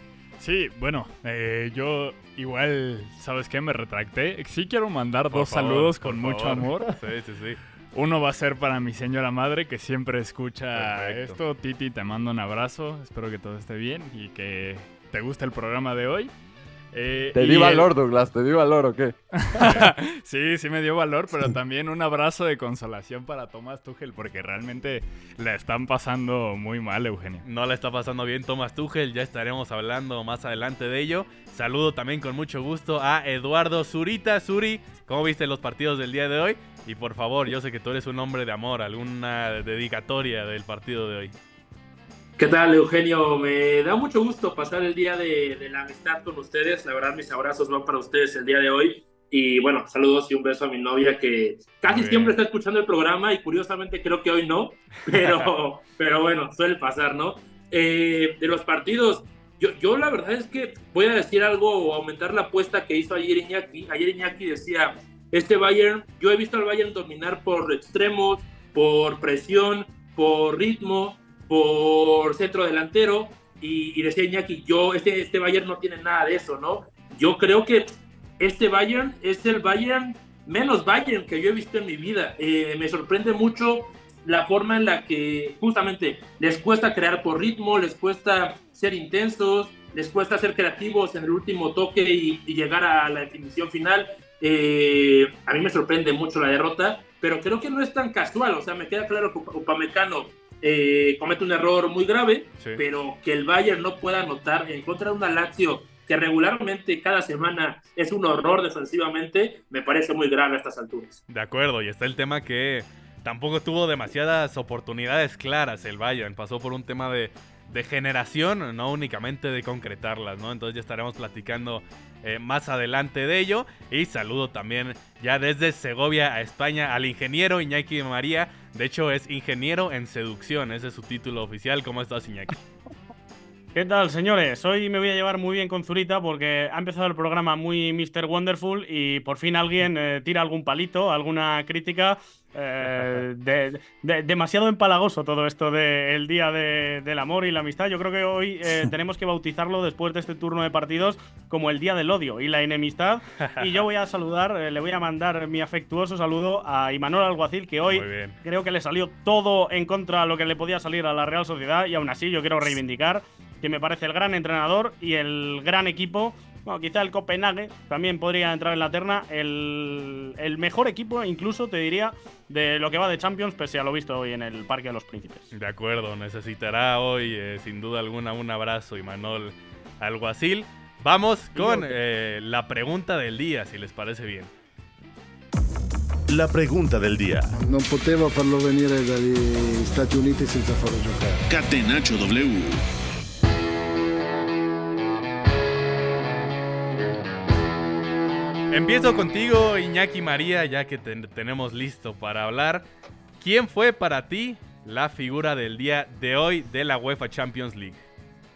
Sí, bueno, eh, yo igual, ¿sabes qué? Me retracté. Sí quiero mandar Por dos favor, saludos con mucho favor. amor. Sí, sí, sí. Uno va a ser para mi señora madre que siempre escucha Perfecto. esto. Titi, te mando un abrazo. Espero que todo esté bien y que te guste el programa de hoy. Eh, Te di el- valor, Douglas, te di valor, ¿o qué? sí, sí me dio valor, pero también un abrazo de consolación para Tomás Tuchel porque realmente la están pasando muy mal, Eugenio. No le está pasando bien Thomas Tuchel, ya estaremos hablando más adelante de ello. Saludo también con mucho gusto a Eduardo Zurita. Zuri, ¿cómo viste los partidos del día de hoy? Y por favor, yo sé que tú eres un hombre de amor, alguna dedicatoria del partido de hoy. ¿Qué tal, Eugenio? Me da mucho gusto pasar el día de, de la amistad con ustedes. La verdad, mis abrazos van para ustedes el día de hoy. Y bueno, saludos y un beso a mi novia que casi siempre está escuchando el programa y curiosamente creo que hoy no, pero, pero bueno, suele pasar, ¿no? Eh, de los partidos, yo, yo la verdad es que voy a decir algo o aumentar la apuesta que hizo ayer Iñaki. Ayer Iñaki decía, este Bayern, yo he visto al Bayern dominar por extremos, por presión, por ritmo, por centro delantero, y, y decía Iñaki, yo, este, este Bayern no tiene nada de eso, ¿no? Yo creo que este Bayern es el Bayern menos Bayern que yo he visto en mi vida. Eh, me sorprende mucho la forma en la que justamente les cuesta crear por ritmo, les cuesta ser intensos, les cuesta ser creativos en el último toque y, llegar a la definición final. Eh, a mí me sorprende mucho la derrota, pero creo que no es tan casual. O sea, me queda claro que Upamecano eh, comete un error muy grave, pero que el Bayern no pueda anotar en contra de una Lazio que regularmente cada semana es un horror defensivamente, me parece muy grave a estas alturas. De acuerdo, y está el tema que tampoco tuvo demasiadas oportunidades claras el Bayern, pasó por un tema de, generación, no únicamente de concretarlas, ¿no? Entonces ya estaremos platicando eh, más adelante de ello. Y saludo también ya desde Segovia a España al ingeniero Iñaki María. De hecho es ingeniero en seducción, ese es su título oficial. ¿Cómo estás Iñaki? ¿Qué tal, señores? Hoy me voy a llevar muy bien con Zurita porque ha empezado el programa muy Mr. Wonderful y por fin alguien eh, tira algún palito, alguna crítica. Eh, demasiado empalagoso todo esto del Día del Amor y la Amistad. Yo creo que hoy eh, tenemos que bautizarlo después de este turno de partidos como el Día del Odio y la Enemistad. Y yo voy a saludar, le voy a mandar mi afectuoso saludo a Imanol Alguacil, que hoy creo que le salió todo en contra de lo que le podía salir a la Real Sociedad y aún así yo quiero reivindicar que me parece el gran entrenador y el gran equipo. Bueno, quizá el Copenhague también podría entrar en la terna. El, mejor equipo, incluso te diría, de lo que va de Champions, pese a lo visto hoy en el Parque de los Príncipes. De acuerdo, necesitará hoy, eh, sin duda alguna, un abrazo, Imanol Alguacil. Vamos con eh, la pregunta del día, si les parece bien. La pregunta del día. No poteva farlo venire dagli Stati Uniti senza farlo giocare. Catenaccio W. Empiezo contigo, Iñaki María, ya que tenemos listo para hablar. ¿Quién fue para ti la figura del día de hoy de la UEFA Champions League?